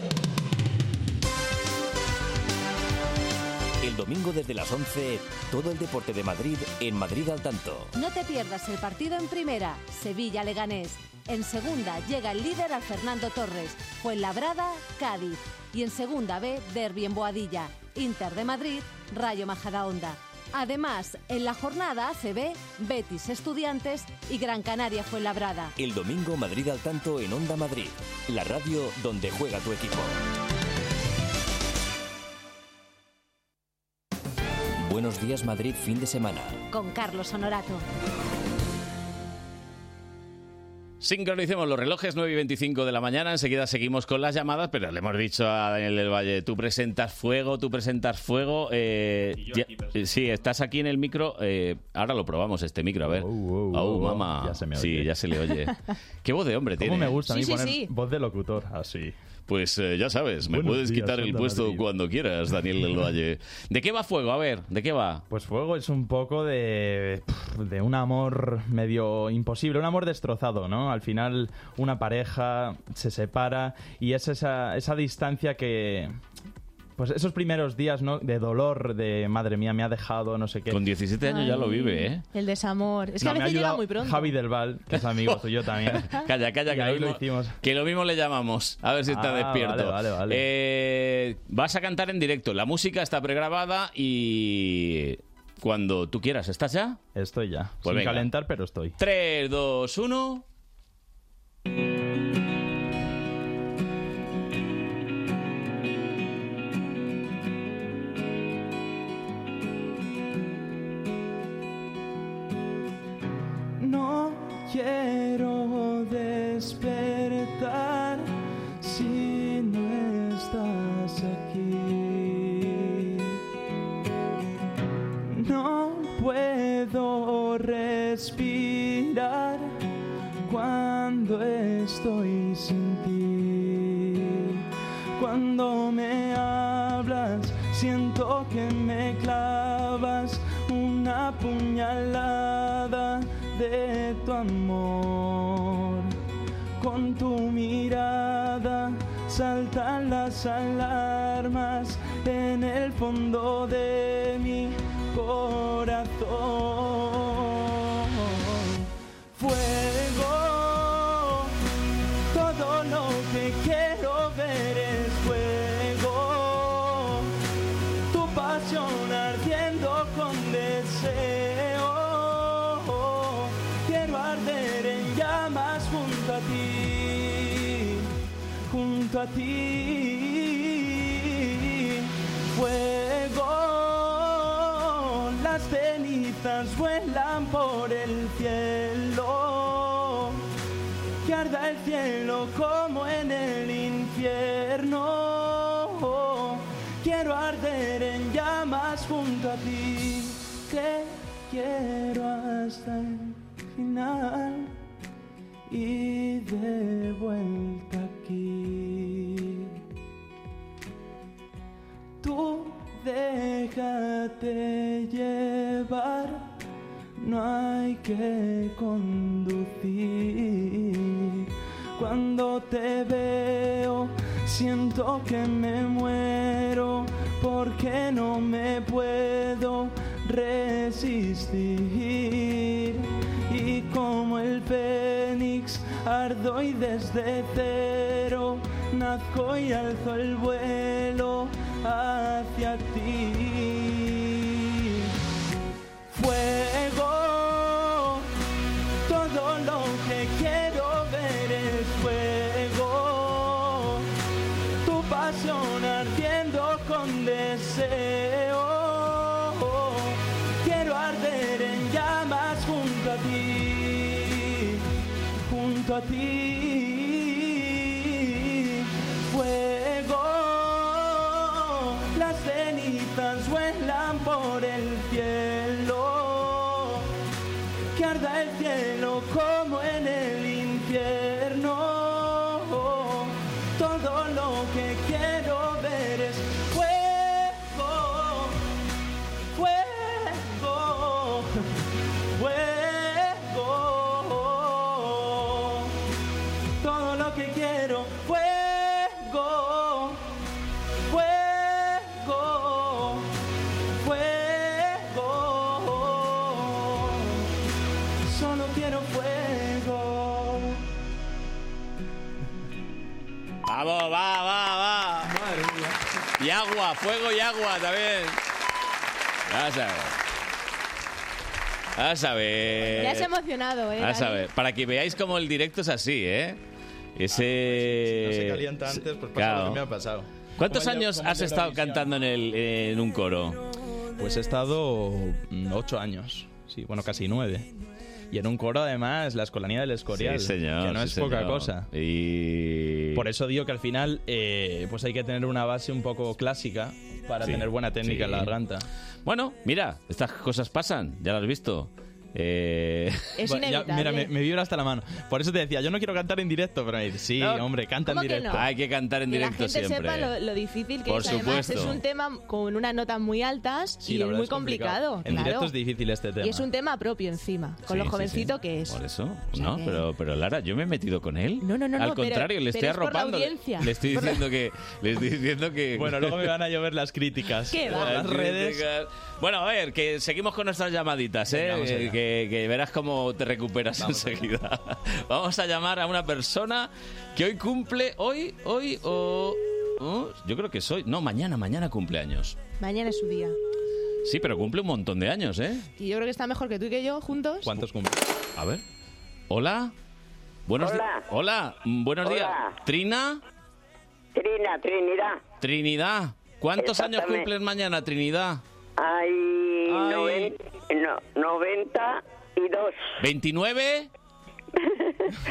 El domingo desde las 11, todo el deporte de Madrid en Madrid al tanto. No te pierdas el partido en primera, Sevilla Leganés. En segunda llega el líder al Fernando Torres, Fuenlabrada, Cádiz. Y en segunda B, Derby en Boadilla, Inter de Madrid, Rayo Majadahonda. Además, en la jornada ACB, Betis Estudiantes y Gran Canaria Fuenlabrada. El domingo Madrid al tanto en Onda Madrid, la radio donde juega tu equipo. Buenos días Madrid fin de semana. Con Carlos Honorato. Sincronicemos los relojes 9 y 25 de la mañana, enseguida seguimos con las llamadas, pero le hemos dicho a Daniel del Valle, tú presentas fuego, tú presentas fuego. eh, ya- eh, sí, estás aquí en el micro, eh, ahora lo probamos este micro, a ver. oh, oh, mamá. ya se me Sí, oye. ya se le oye. Qué voz de hombre tiene. eh? ¿Cómo me gusta a mí poner voz de locutor así? Pues eh, ya sabes, me Buenos puedes días, quitar el Santa puesto Madrid. cuando quieras, Daniel del Valle. ¿De qué va fuego? A ver, ¿de qué va? Pues Fuego es un poco de, de un amor medio imposible, un amor destrozado, ¿no? Al final una pareja se separa y es esa, esa distancia que... Pues esos primeros días, ¿no? De dolor, de madre mía, me ha dejado, no sé qué. Con 17 años ya lo Ay. vive, ¿eh? El desamor. Es que No, a me ha veces llega ayudado muy pronto. Javi del Val, que es amigo tuyo también. Calla, calla, Y que ahí lo, lo mismo, que lo mismo le llamamos. A ver si está Ah, despierto. vale, vale, vale. Eh, vas a cantar en directo. La música está pregrabada y cuando tú quieras. ¿Estás ya? Estoy ya. Pues Sin venga. calentar, pero estoy. 3, 2, 1. No quiero despertar si no estás aquí. No puedo respirar cuando estoy sin ti. Cuando me hablas, siento que me clavas una puñalada de tu amor. Con tu mirada saltan las alarmas en el fondo de mi corazón. Fuego, todo lo que quiero ver es fuego. Tu pasión ardiendo con deseo. Quiero arder en llamas junto a ti, junto a ti. Fuego, las cenizas vuelan por el cielo. Que arda el cielo como en el infierno. Quiero arder en llamas junto a ti. Te quiero hasta el final y de vuelta aquí. Tú déjate llevar, no hay que conducir. Cuando te veo, siento que me muero porque no me puedo resistir. Y como el fénix ardo y desde cero nazco y alzo el vuelo hacia ti. Fuego, todo lo que quiero ver es fuego. Tu pasión ardiendo con deseo. Quiero arder en llamas junto a ti. Junto a ti. Fuego, las cenizas vuelan por el cielo que arda el cielo como en el infierno. Todo lo que quiero ver es fuego, fuego, fuego. Todo lo que quiero, fuego, fuego, fuego. Solo quiero fuego. Vamos, va, va, va. Y agua, fuego y agua también. Ya sabes. A saber. Ya se ha emocionado, ¿eh? A Dani? saber. Para que veáis cómo el directo es así, ¿eh? Ah, pues Ese. si no se calienta antes, pues pasa lo que me ha pasado. ¿Cuántos Como el de- años como el has de estado Eurovisión. cantando en, el, en un coro? Pues he estado mm, ocho años, sí, bueno, casi nueve. Y en un coro, además, la escolanía del Escorial, Sí, señor, que no es sí, poca señor. cosa. Y... Por eso digo que al final eh, pues hay que tener una base un poco clásica para Sí, tener buena técnica en la sí. garganta. Bueno, mira, estas cosas pasan, ya lo has visto. Eh, Es Bueno, ya- mira, inevitable. me- vibra hasta la mano. Por eso te decía, yo no quiero cantar en directo, pero me dice, sí, No, hombre, canta en ¿cómo que directo. no? Hay que cantar en Que la directo gente sepa lo, lo difícil que Por es. Además, supuesto. es un tema con unas notas muy altas Sí, y la es verdad muy es complicado. complicado. En claro. directo es difícil este tema. Y es un tema propio encima, Sí, con lo sí, jovencito sí. que es. Por eso, no, que- pero, pero Lara, yo me he metido con él. No, no, no, Al no, pero- contrario, le pero estoy es por la arropando. le- audiencia. Le estoy Por la- diciendo que. Le estoy diciendo que. Bueno, luego me van a llover las críticas. ¿Qué va? Las redes. Bueno, a ver, que seguimos con nuestras llamaditas, ¿eh? Venga, vamos allá. que, que verás cómo te recuperas enseguida. Vamos a llamar a una persona que hoy cumple, hoy, hoy o... o- yo creo que es hoy. No, mañana, mañana cumpleaños. Mañana es su día. Sí, pero cumple un montón de años, ¿eh? Y yo creo que está mejor que tú y que yo juntos. ¿Cuántos cumple? A ver. Hola. Buenos di- Hola. Hola. mm, Buenos días. Hola. Trina. Trina, Trinidad. Trinidad. ¿Cuántos años Exactamente. cumples mañana, Trinidad? Hay noven- no, 90 y 2. ¿29?